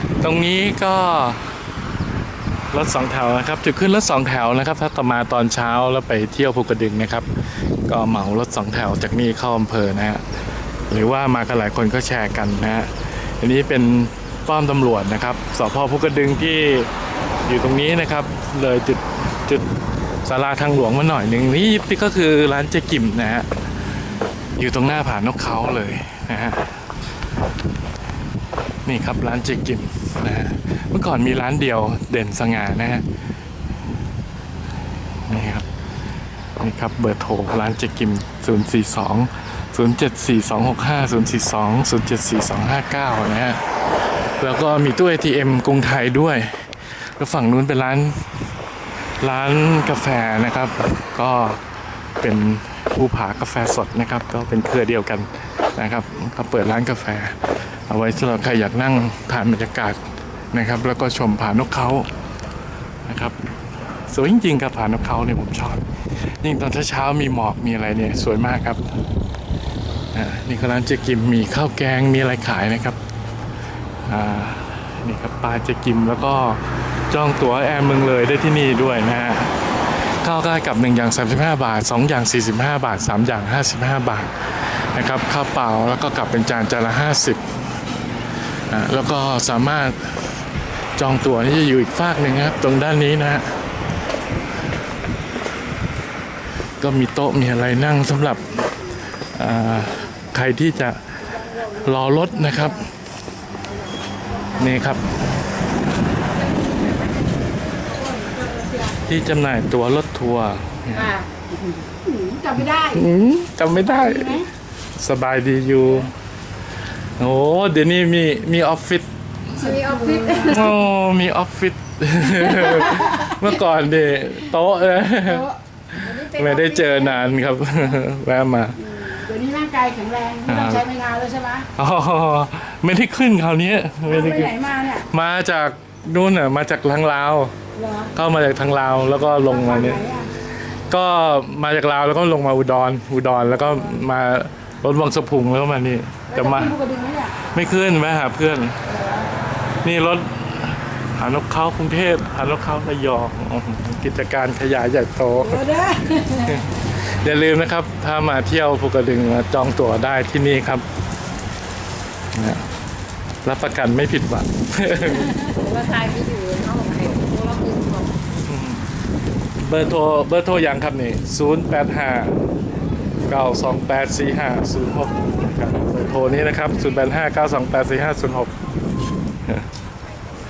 ตรงนี้ก็รถสองแถวนะครับจุดขึ้นรถสองแถวนะครับ ถ้าต่อมาตอนเช้าแล้วไปเที่ยวภูกระดึงนะครับ ก็เหมารถสองแถวจากนี่เข้าอำเภอนะฮะหรือว่ามากันหลายคนก็แชร์กันนะฮะอันนี้เป็นป้อมตำรวจนะครับสพภูกระดึงที่อยู่ตรงนี้นะครับ เลยจุดจุดสาราทางหลวงมาหน่อยหนึ่งนี่นี่ก็คือร้านเจกิมนะฮะอยู่ตรงหน้าผานกเขาเลยนะฮะ นี่ครับร้านเจกิมนะฮะเมื่อก่อนมีร้านเดียวเด่นสง่านะฮะนี่ครับนี่ครับเบอร์โทรร้านเจกิม 042 074265 042 074259 นะฮะแล้วก็มีตู้ ATM กรุงไทยด้วย แล้วฝั่งนู้นเป็นร้านร้านกาแฟนะครับ ก็ เป็นภูผากาแฟสดนะครับ ก็เป็นเครือเดียวกันนะครับก็เปิดร้านกาแฟ เอาไว้สำหรับใครอยากนั่งทานบรรยากาศนะครับ แล้วก็ชมผานกเขานะครับสวยจริงๆครับผานกเขาเนี่ยผมชอบ ยิ่งตอนเช้าๆมีหมอกมีอะไรเนี่ยสวยมากครับอ่านี่ก็ร้านเจกิมมีข้าวแกงมีอะไรขายนะครับอ่านี่ครับปลาเจกิมแล้วก็จองตั๋วแอร์เมืองเลยได้ที่นี่ด้วยนะฮะ ข้าวได้กับ 1 อย่าง 35 บาท 2 อย่าง 45 บาท 3 อย่าง 55 บาทนะครับข้าวเปล่าแล้วก็กลับเป็นจานจานละ 50อ่าแล้วก็สามารถจองตั๋วนี่จะอยู่อีกฝากหนึ่งครับ ตรงด้านนี้นะฮะก็มีโต๊ะมีอะไรนั่งสำหรับอ่าใครที่จะรอรถนะครับ นี่ครับ ที่จำหน่ายตั๋วรถทัวร์อะหืมจำไม่ได้อืมจำไม่ได้ ใช่ไหมสบายดีอยู่ โอ้เดี๋ยวนี้มีมีออฟฟิศมีออฟฟิศโอ้มีออฟฟิศ เมื่อก่อนเดโต๊ะเลยไม่ได้เจอนานครับ แวะมา เดี๋ยวนี้ร่างกายแข็งแรงไม่ต้องใช้ไม่นานแล้วใช่ไหมอ๋อ ไม่ได้ขึ้นคราวนี้ไม่ไปได้ขึ้น ไหนมาเนี่ยมาจาก นู่นน่ะมาจากทางลาวเหรอเข้ามาจากทางลาวแล้วก็ลงมาเนี่ยไหอะก็มาจากลาวแล้วก็ลงมาอุดรอุดรแล้วก็มารถวังสะพุงแล้วก็มานี่จะมาแล้วจะขึ้นภูกระดึงไหมเนี่ยไม่ขึ้นแวะหาเพื่อน นี่รถหานกเขากรุงเทพหานกเขาระยองอื้อหือกิจการขยายใหญ่โต เดี๋ยวนะอย่าลืมนะครับ ถ้ามาเที่ยวภูกระดึงมาจองตั๋วได้ที่นี่ครับนะ รับประกันไม่ผิดหวังว่าทายไม่อยู่เขาบอกไอ้พวกเราคือบอกเบอร์โทรเบอร์โทรยังครับนี่ศูนย์แปดห้าเก้าสองแปดสี่ห้าศูนย์หกครับเบอร์โทรนี้นะครับศูนย์แปดห้าเก้าสองแปดสี่ห้าศูนย์หก